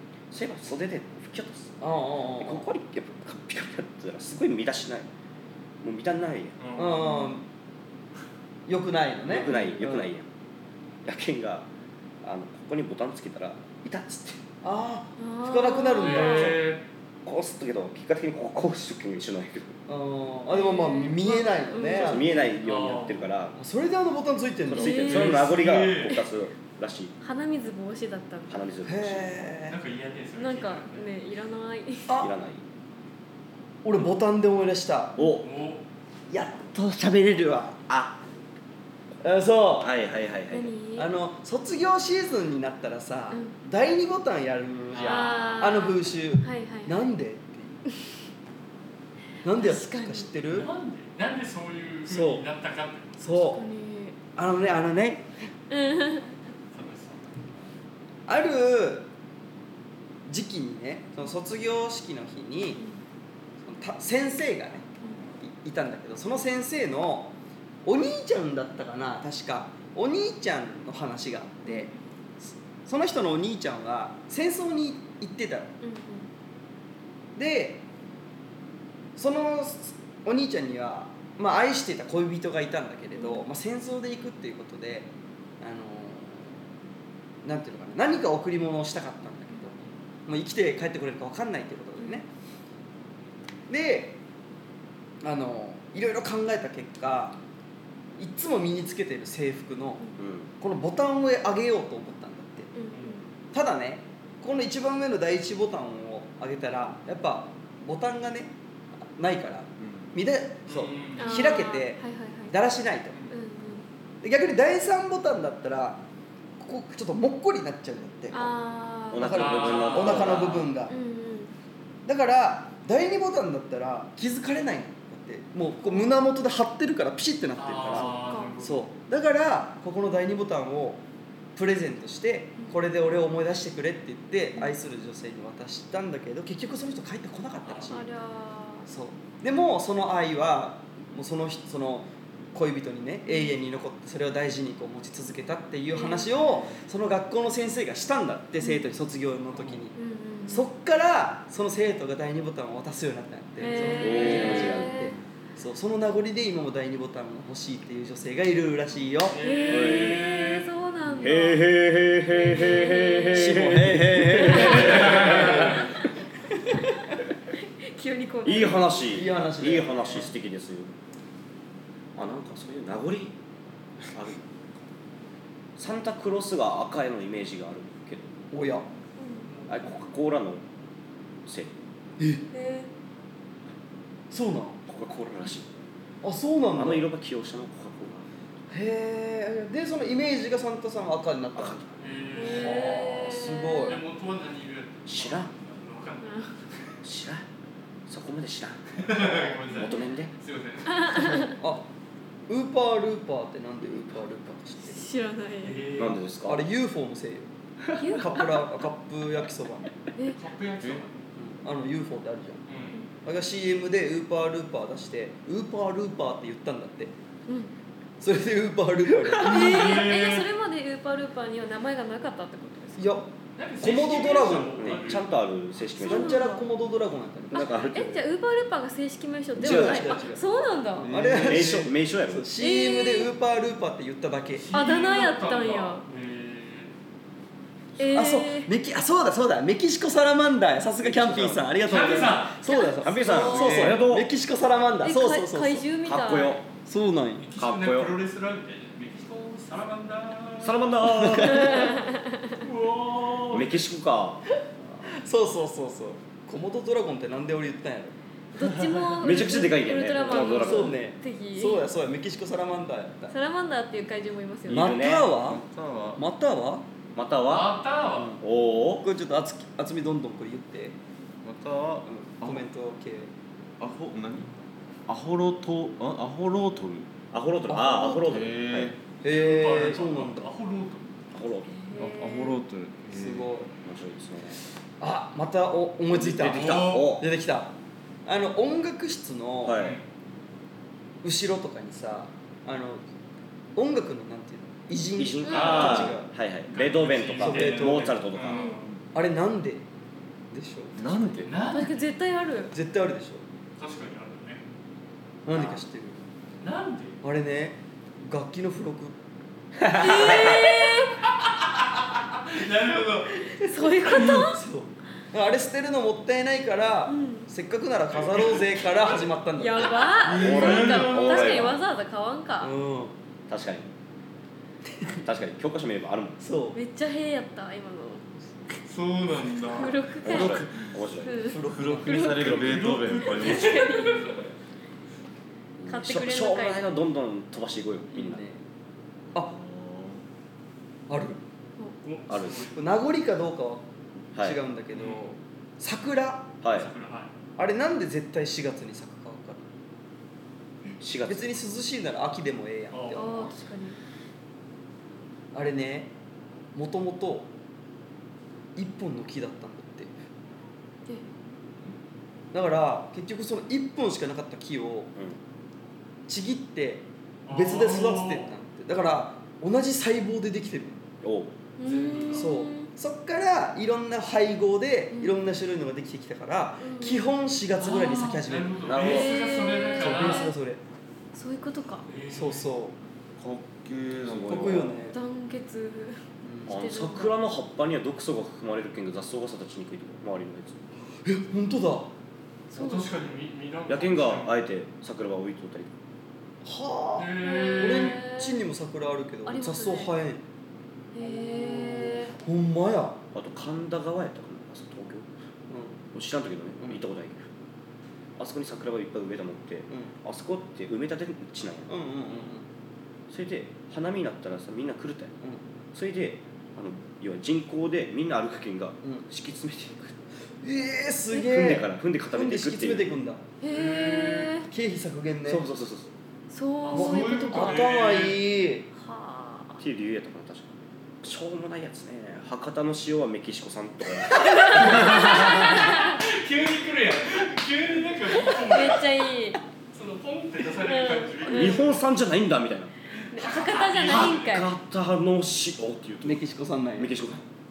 そういえば袖で吹き落とすあああであここにやっぱカピカピやってたらすごい見出しないもう見たないやああうんよくないのねよくないよくないやんやけんがあのここにボタンつけたら「いた」っつってああー吹かなくなるんだえこうすったけど結果的にこここうしとくに一緒なんやけどあああでもまあ見えないのねうんあの見えないようになってるからそれであのボタンついてんそだのへついてへるーその名残が復活らしい鼻水防止だったんだ鼻水復活ー、なんえか嫌ねそれなんかねいらないいらあない俺ボタンで思い出したおおやっと喋れるわああそうはいはいはいはい何あの卒業シーズンになったらさ、うん第2ボタンやるじゃんあーあの風習はいはいなはいんでってなんでやった確かかに知ってなるんでなんでそういう風になったかってそ本う当にあのねあのねある時期にねその卒業式の日にそのた先生がねいいたんだけどその先生のお兄ちゃんだったかな確かお兄ちゃんの話があってそその人のお兄ちゃんが戦争に行ってたのうんうんでそのお兄ちゃんには、まあ、愛していた恋人がいたんだけれど、まあ、戦争で行くっていうことであのなんていうのかな何か贈り物をしたかったんだけど、まあ、生きて帰ってこれるか分かんないっていうことでねであのいろいろ考えた結果いつも身につけてる制服のうんこのボタンを上げようと思ったんだってうんうんただねこの一番上の第一ボタンを上げたらやっぱボタンがねないから見でそうあー開けてはいはいだはらいしないとうんうんで逆に第三ボタンだったらここちょっともっこりになっちゃうんだってあーお腹の部分のお腹の部分がうんうんだから第二ボタンだったら気づかれないんだってもうこう胸元で張ってるからピシッてなってるからあーそうだからここの第二ボタンをプレゼントしてこれで俺を思い出してくれって言って愛する女性に渡したんだけど結局その人帰ってこなかったらしいあらそうでもその愛はもうその人その恋人にね永遠に残ってそれを大事にこう持ち続けたっていう話をその学校の先生がしたんだって生徒に卒業の時にーうんうんそっからその生徒が第二ボタンを渡すようになったんだって、へそのそうその名残で今も第二ボタンが欲しいっていう女性がいるらしいよーへーそうなんだへーへーへーへーへーしもへ急にこういい話いい話だいよい話素敵ですよあなんかそういう名残あるサンタクロースが赤いのイメージがあるけどおやうんあれコカ・コーラのせいへそうなんコカ・コーラらしいあそうなあんだのへ色が起用したのコカ・えでそのイメージがサンタさんが赤になったコーラ赤へーすごいで元は何色やっ知らたんわかんないー知らんそこまで知らんごめんな元さい年ですいませんあウーパールーパーってなんでウーパールーパーか知ってる知らないえーなんでですかあれ UFO のせいよカップラカップ焼きそばの、えカップ焼きそばあの UFO ってあるじゃんあうんれが CM でウーパールーパー出してウーパールーパーって言ったんだってうんそれでウーパールーパーえにーえそれまでウーパールーパーには名前がなかったってことですいやなんかコモドドラゴン正式名称もあるよねちゃんとある正式名な称んちゃらコモドドラゴンやったねかなんかあるけどえじゃあウーパールーパーが正式名称ではない違う違う違うあそうなんだあれ名称名称やろそう CM でウーパールーパーって言っただけ、あだ名やったんやへえー、あそうメキあそうだそうだメキシコサラマンダーやさすがキャンピーさんありがとうございますそうだそうキャンピーさんそうそうありがとうメキシコサラマンダーえそうそうそうそう怪怪獣みたいかっこよそうなんよーメキシかコっねこプよロレスラーみたいじゃんメキシコサラマンダーサラマン ダーうおーメキシコかそうそうそうそうコモドドラゴンってなんで俺言ったんやろどっちもめちゃくちゃでかいけどねウルトラマンウルトラマンそうね敵そうやそうやメキシコサラマンダーやったサラマンダーっていう怪獣もいますよいねまるねたはさはまたはまたはまたはおおこれちょっと厚き厚みどんどんこれ言ってまたはコメント系アホ何アホロトあアホロートルアホロートルああアホロートルへーはいへえそうなんだアホローアホロートルあアホロートルへーすごい面白いですねあまたお思いついた出てきたおお出てきたあの音楽室のはい後ろとかにさあの音楽のなんていうの偉人偉人たちあがあはいはいベートーベンとかそうベートーベンモーツァルトとかうんあれなんででしょうなんでな確かに絶対あ る絶対あるでし確かにあるねょなんでか知ってるなんであれね楽器の付録なるほどそういうことそうあれ捨てるのもったいないから、うんせっかくなら飾ろうぜから始まったんだやばえそーうか俺は確かにわざわざ買わんかうん確かに確かに教科書見ればあるもんそうめっちゃへやった今のそうなんだ付録か面白い面う白いん付録付録にされるベートーベンこれめっちゃ買ってくれるのかいしょしょうもないのどんどん飛ばしていこうよみんなねああるおあるす名残かどうかははい違うんだけど、うん桜はい桜はあれなんで絶対4月に咲くか分かる4月別に涼しいなら秋でもええやんってあ思うー確かにあれねもともと1本の木だったんだってだから結局その1本しかなかった木をちぎって別で育ててったんだってだから同じ細胞でできてるうんおうえーんそうそっからいろんな配合でうんいろんな種類のができてきたから、うん基本4月ぐらいに咲き始めるなるほなどるほベどースがそれそうベだからースがそれそういうことかえーそうそかっけーすうごかいっわこいいよね団結あしてのる桜の葉っぱには毒素が含まれるけんど雑草が育ちにくいとか周りのやつえ本当だはそう確かにみみんな野犬があえて桜は浮いとったりあ俺んへへーちにも桜あるけどあります雑ね草生えんへえほんまや、あと神田川やったかなあそこ東京知らんとけどね、うん行ったことないけどあそこに桜がいっぱい植えたもんってうあそこって埋め立て地なんやん、うんうんうんうんそれで花見になったらさみんな来るたんやそれであの要は人工でみんな歩く県がうんうん敷き詰めていくえー、すげえ踏んでから踏んで固踏んめてでいく敷き詰めっていていうくんだへえ経費削減ねそうそうそうそうそうもそういうことそかういうこ頭とねいいはあっていう理由やったかな確かしょうもないやつね博多の塩はメキシコ産とか急に来るやん急になんかめっちゃいいそのポンって出される感じびっくり日本産じゃないんだみたいな博多じゃないんかい博多の塩っていうとメキシコさんなんやメキシコ産